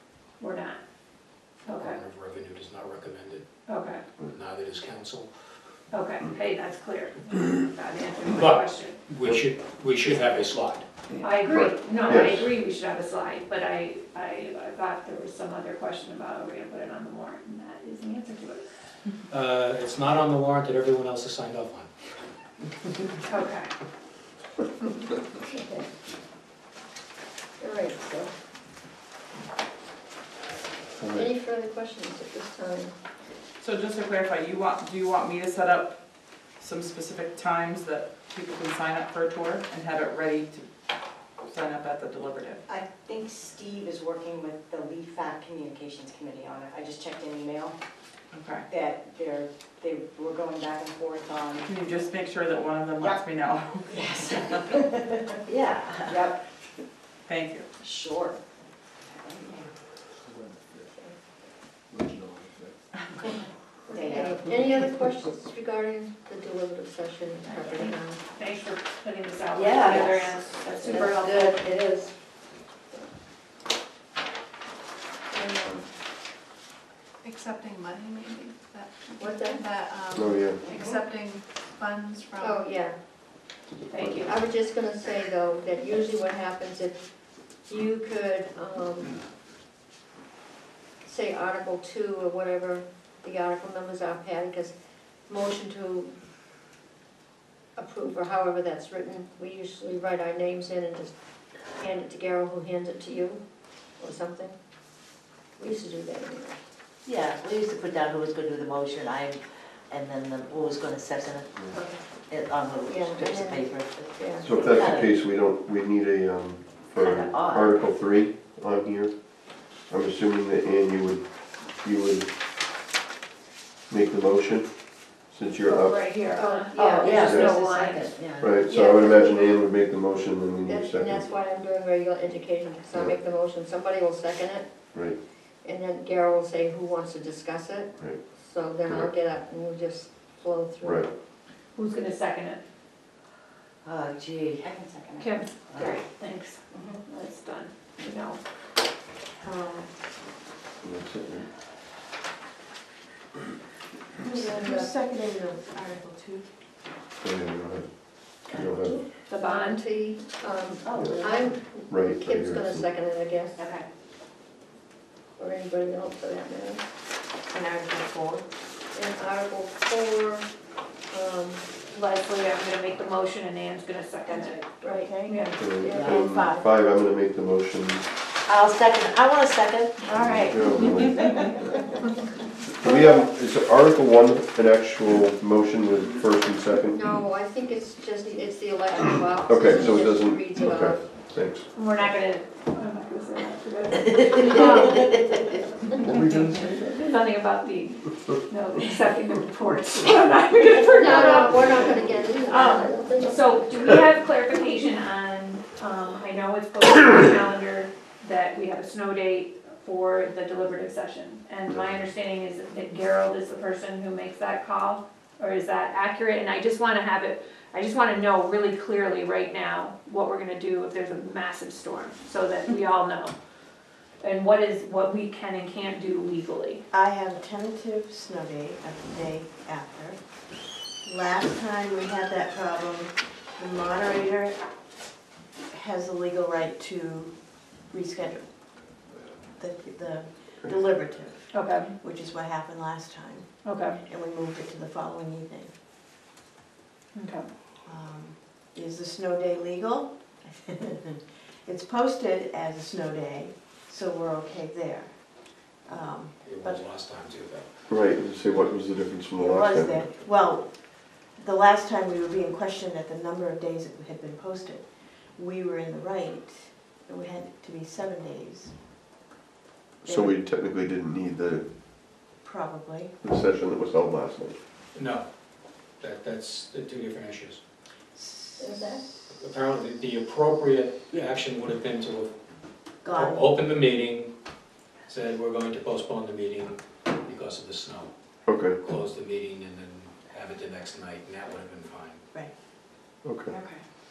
We're not? Okay, Department of Revenue does not recommend it, okay, neither does council. okay, Mm-hmm. hey, that's clear. That answers my But- question. We should, we should have a slide. I agree, no, I Yes. agree, we should have a slide, but I, I, I thought there was some other question about, are we gonna put it on the warrant? And that is the answer to it. Uh, It's not on the warrant that everyone else has signed off on. Okay, Okay. All right, so, All right. any further questions at this time? So just to clarify, you want, do you want me to set up some specific times that people can sign up for a tour and have it ready to sign up at the deliberative? I think Steve is working with the E Lee Fact Communications Committee on it. I just checked an email Okay. that they're, they were going back and forth on, Can you just make sure that one of them lets me know? yes, Yeah. yep, Thank you. sure. There you go. Any other questions regarding the deliberative session happening now? thanks for putting this out Yeah, together, and that's- that's super That's helpful. good, It is. And, um, Accepting money, maybe, that, What's that? that, Oh, um, yeah. accepting funds Oh, from, yeah. Thank you. I was just gonna say though, that usually what happens if you could, um, say Article two or whatever the article numbers are, Patty, because motion to approve or however that's written, we usually write our names in and just hand it to Garrow who hands it to you or something. We used to do that anyway. Yeah, we used to put down who was gonna do the motion, I, and then the- who was gonna second it on Yeah, the strips of yeah. paper. Yeah, So if that's the case, we don't, we need a, um, for Kinda odd. Article three on here. I'm assuming that Ann, you would, you would make the motion, since you're up. Right here. Oh, Oh, yeah, there's there's no a line. second, Yeah. Right, so I would imagine Ann would make the motion, then we need a That's- And that's second. why I'm doing regular education, because I make the motion, somebody will second it, Right, And then Gary will say who wants to discuss it. Right. So then I'll get up and we'll just flow through. right. Who's gonna second it? Oh, I gee. can second it. Kim? Great, thanks. That's done, you know. Um, And that's it, right? and, uh, seconded Article Two? So yeah, we don't have- we don't have- The bond, Bonte, um, Oh, I'm, Right. right Kim's here, gonna so- second it, I guess, Okay, or anybody else for that matter. and I would go forward. And Article four, um, Leslie, I'm gonna make the motion and Ann's gonna second That's it. right. right, Yeah. And Yeah, then five. Five, I'm gonna make the motion. I'll second, I want a second. All right. Do we have, is Article one an actual motion with first and second? no, I think it's just, it's the election of officers. Okay, so He it just doesn't, reads it okay, off. thanks. We're not gonna, I'm not gonna say that, forget it. What were you gonna say? Nothing about the, no, accepting the reports. I'm not gonna bring that No, no, up. we're not gonna get into that. I don't think so. So do we have clarification on, um, I know it's posted on the calendar that we have a snow date for the deliberative session. And my understanding is that Gerald is the person who makes that call, or is that accurate? And I just wanna have it, I just wanna know really clearly right now what we're gonna do if there's a massive storm, so that we all know. And what is, what we can and can't do legally. I have tentative snow day of the day after. Last time we had that problem, the moderator has the legal right to reschedule the, the deliberative, Okay, which is what happened last time, okay, and we moved it to the following evening. okay. Um, Is the snow day legal? It's posted as a snow day, so we're okay there. Um, It was last time too, though. Right, you say what was the difference from the It last was time? then, well, the last time we were being questioned at the number of days it had been posted, we were in the right, and we had to be seven days, So we technically didn't need the, probably. the session that was held last night. No, that, that's the two different issues. Is that? Apparently, the appropriate action would have been to have Gone, opened the meeting, said we're going to postpone the meeting because of the snow. Okay, Close the meeting and then have it the next night, and that would have been fine. right. okay. Okay.